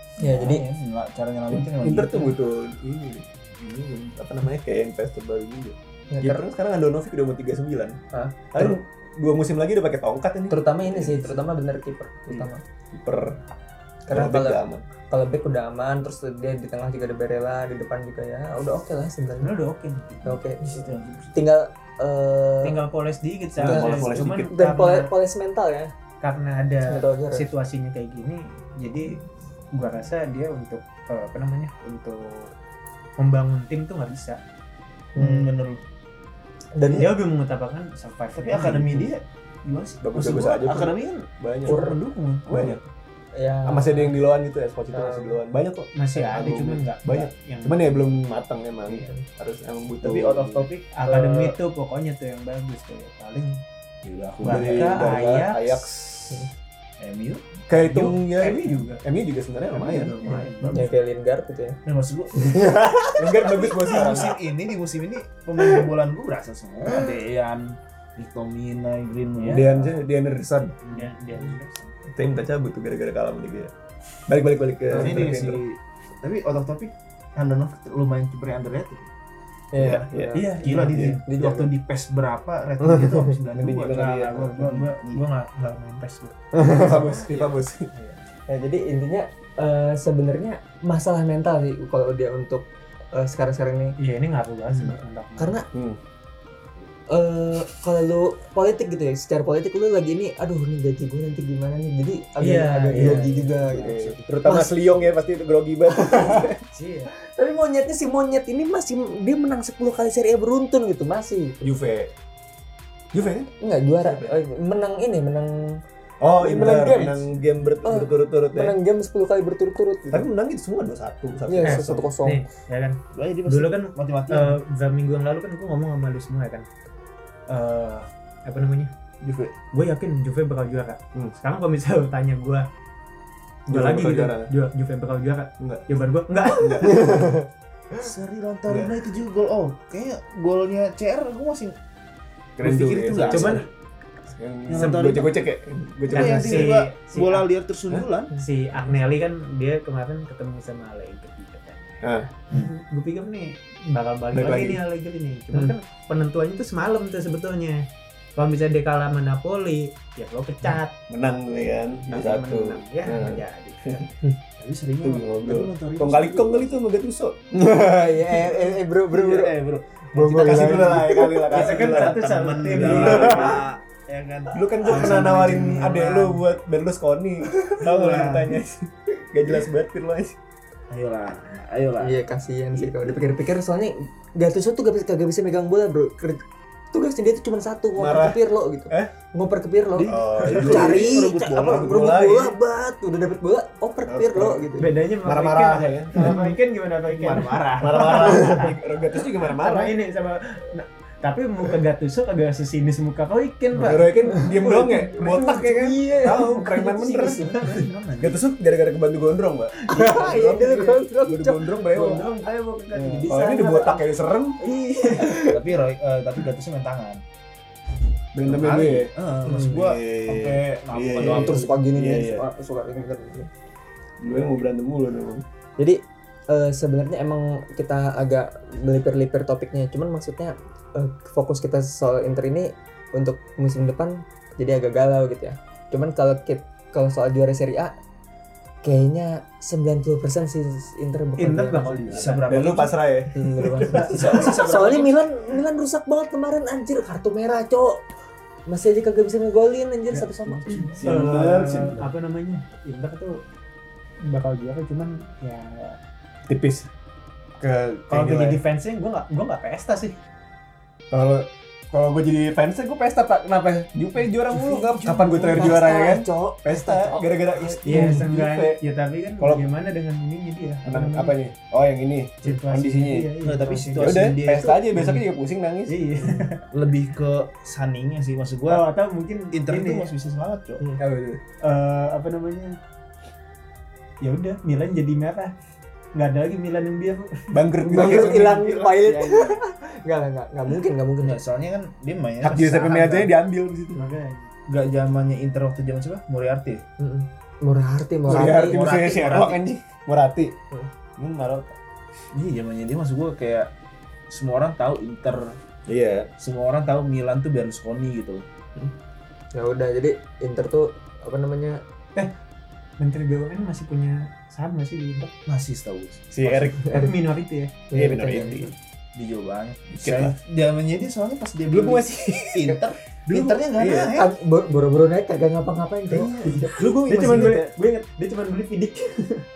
ya jadi Aneh, Oh, iya, nggak- cara nyelamatin emang Inter gitu. tuh butuh ini ini apa namanya kayak investor baru juga. Inter Iya. ter- sekarang Andonovic udah mau 39. Gitu. Hah? Paling dua musim lagi udah pakai tongkat ini. terutama ini sih terutama bener kiper iya. terutama Kiper. karena Kalau back kalau nggak aman. kalau back udah aman terus dia di tengah juga ada Barella di depan juga ya udah oke lah sebenarnya Sebenarnya udah oke. udah oke Di situ yang tinggal eh, Tinggal poles dikit sih. Tinggal harusnya. poles-poles Cuman dikit. dan pole- karena, polis mental ya karena ada mental juara. situasinya kayak gini, jadi gua rasa dia untuk eh, apa namanya untuk membangun tim tuh nggak bisa. Hmm. bener lu. dan Dia lebih mengutamakan gitu. survive. Tapi akademi dia gimana sih? Bagus-bagus Maksud gua, aja, Bro. Akademi kan Banyak. Kur- mendukung. Banyak. ya Ah, masih ada yang di loan gitu ya, Esposito Hmm. masih di loan. Banyak kok. masih ada Agung. cuman nggak Banyak. nggak yang Cuman ya belum matang emang. Iya. Harus emang butuh. Tapi out of topic akademi tuh pokoknya tuh yang bagus tuh ya. paling dari Barca, dari Ajax. Ajax. MU. Kayak hitung ya MU ini. juga MU juga sebenarnya lumayan. lumayan ya bagus. kayak Lingard gitu ya Nah, maksud gua Lingard bagus buat di sekarang. musim ini di musim ini pemain kebobolan gua berasa semua. Dean, Victomina, Greenwood. Dean Dean Henderson. Dan dia Itu yang kita cabut tuh gara-gara kalah sama dia. Balik balik balik ke Iya, Tapi ini Inter, sih. Inter. Tapi out of topic Andonovic lumayan kiper yang underrated. Iya. Iya. iya. Iya, Gila iya, di, iya. di- Dia waktu di PES berapa ratingnya itu habis 92. Ini juga Nggak, kali ya. nggak, gua gua gua gua nggak nggak main pes gua. FIFA bos, FIFA bos. Nah, jadi intinya eh, sebenarnya masalah mental sih kalau dia untuk eh, sekarang-sekarang ini Iya ini ngaruh banget sih Hmm. tentang- karena Hmm. eh kalau lu politik gitu ya secara politik lu lagi ini aduh ini gaji gue nanti gimana nih jadi agak Iya, agak iya. grogi juga gitu Iya. Terutama Mas- Sliong ya pasti itu grogi banget. Iya. tapi monyetnya si monyet ini masih dia menang 10 kali seri A beruntun gitu masih Juve. Juve kan? enggak juara Eh, menang ini menang Oh, Menang Inter game. menang game ber- Oh. berturut-turut ya. menang jam 10 kali berturut-turut gitu. Tapi menang itu semua 2-1, 1-0. Iya, Eh, satu Nih, kosong. ya kan. Wah, iya, dia pasti Dulu kan mati-matian. eh beberapa minggu yang lalu kan gue ngomong sama lu semua ya kan eh apa namanya Juve. gue yakin Juve bakal juara Hmm. sekarang kalau misalnya lu tanya gue gue Juve lagi bakal gitu juara. "Ju- Juve bakal juara Enggak. jawaban gue enggak Seri Lontarina itu juga gol. Oh, kayaknya golnya CR gue masih Keren Gua tuh pikir ya, itu salah. nggak cuman yang Yang sem- nonton Iya. gocek-gocek ya. Cuma Karena yang Gocek-gocek. si- tiba-tiba si- bola liar tersundulan. si Agnelli kan dia kemarin ketemu sama Allegri katanya Ah. gue pikir nih bakal balik Balik lagi, lagi. nih Allegri nih cuman Hmm. kan penentuannya tuh semalam tuh sebetulnya kalau misalnya dia kalah sama Napoli ya lo pecat Menang gitu kan. Tapi 2-1. menang. ya Hmm. nggak jadi Tapi seringnya Itu ngobrol. Lontarina. Kong kali kong kali tuh sama Gattuso. Iya, eh, eh, eh, bro, bro, bro. Eh, bro. Bro, bro, Kita kasih bro. dulu lah ya kali lah kasih kan dulu lah. Iya. satu sama Temen tim. udah lama, ya kan. Lu kan gua pernah nawarin adek lu buat biar lu skoni. Tahu lu Iya. ceritanya. Gak jelas banget Fir, lu aja. Ayolah, ayolah. Iya kasihan sih kalau dipikir-pikir soalnya Gattuso tuh gak bisa, kagak bisa megang bola bro. Ker- Tugasnya dia tuh cuma satu ngoper Marah. ke Pirlo gitu. Eh? Ngoper ke Pirlo. Dia- Oh, Lu Cari merebut ca- bola, apa merebut merebut iya. bola, gitu. bola, iya. bat udah dapet bola oper ke Pirlo gitu. bedanya sama marah-marah Iken. ya. sama Iken gimana Pak Iken Marah-marah. Marah-marah. Gattuso juga sama marah-marah. ini sama nah, tapi muka Gattuso agak sesinis muka kau Iken pak Roy kan diem doang ya, botak ya kan? Iya. Tahu, preman bener. Gattuso gara-gara kebantu gondrong, Mbak. Iya dia tuh gondrong, Gue cok. gondrong ya. brewok. Gondrong, ayo mau ke Gattuso. Kalau ini udah botak kayak serem, Iya. Tapi Roy, eh, tapi Gattuso main tangan. berantem gue ya. Heeh, maksud gua Oke. sampai ngamuk Iya. Terus suka gini Iya, nih, iya. suka suka gini kan. Gue mau berantem mulu dong. Jadi eh, sebenarnya emang kita agak melipir-lipir topiknya, cuman maksudnya eh, fokus kita soal Inter ini untuk musim depan jadi agak galau gitu ya. Cuman kalau kit- kalau soal juara Serie A kayaknya 90% sih Inter bakal Inter juara. bakal Bisa juara berapa? Dan lu pasrah ya. Hmm, bener banget. iya. Soalnya Milan Milan rusak banget kemarin anjir kartu merah, Cok. Masih aja kagak bisa ngegolin anjir Iya. satu sama. Bener, Eh, sih. apa namanya Inter tuh bakal juara cuman ya Tipis. Ke kalau kayak jadi nilai. defense nya gue nggak gue nggak pesta sih Kalau kalau gue jadi fansnya gue pesta pak kenapa? Juve juara mulu Kap. kapan gue terakhir Pesta, juara ya kan? Cok. Pesta gara-gara Iya, Juve. seenggaknya. Ya tapi kan Kalau- gimana dengan ininya dia? Anak namanya? apa nih? Oh yang ini. Situasinya kondisinya ya? dia, iya. Nggak, tapi Kalau- Ya situasi- udah, Dia pesta itu- aja besoknya juga pusing nangis. Iya. lebih ke saninya sih maksud Oh, gua. atau mungkin Inter ini itu masih bisa semangat, Cok. Apa itu? eh, apa namanya? Ya udah, Milan jadi merah. Nggak ada lagi Milan yang biru. Bangkrut Bangkrut hilang pilot. Iya, iya. Enggak, enggak, enggak, enggak mungkin, enggak mungkin. Enggak, soalnya kan dia mainnya Hak Giuseppe Meazza nya diambil di situ. Makanya. Enggak zamannya Inter waktu zaman siapa? Moriarty. Mm-mm. Murahati, Moriarty Murahati. musuhnya Murati, Sherlock Murati. anjing. Murati. Hmm. Ini Marotta. Iya, zamannya dia maksud gua kayak semua orang tahu Inter, Iya. semua orang tahu Milan tuh Berlusconi gitu. Ya udah, jadi Inter tuh apa namanya? Menteri BUMN masih punya saham nggak sih di Inter? Masih tahu Si Erik. Tapi minority ya. Iya, benar minority. di Jawa banyak. Dikit Saya lah. zamannya dia soalnya pas dia Dulu beli gue masih Inter, Dulu- Internya enggak iya. ada. ya. Ah, Boro-boro naik kagak ngapa-ngapain tuh. Lu gue Dia cuma beli, gue inget, dia cuma beli Vidic.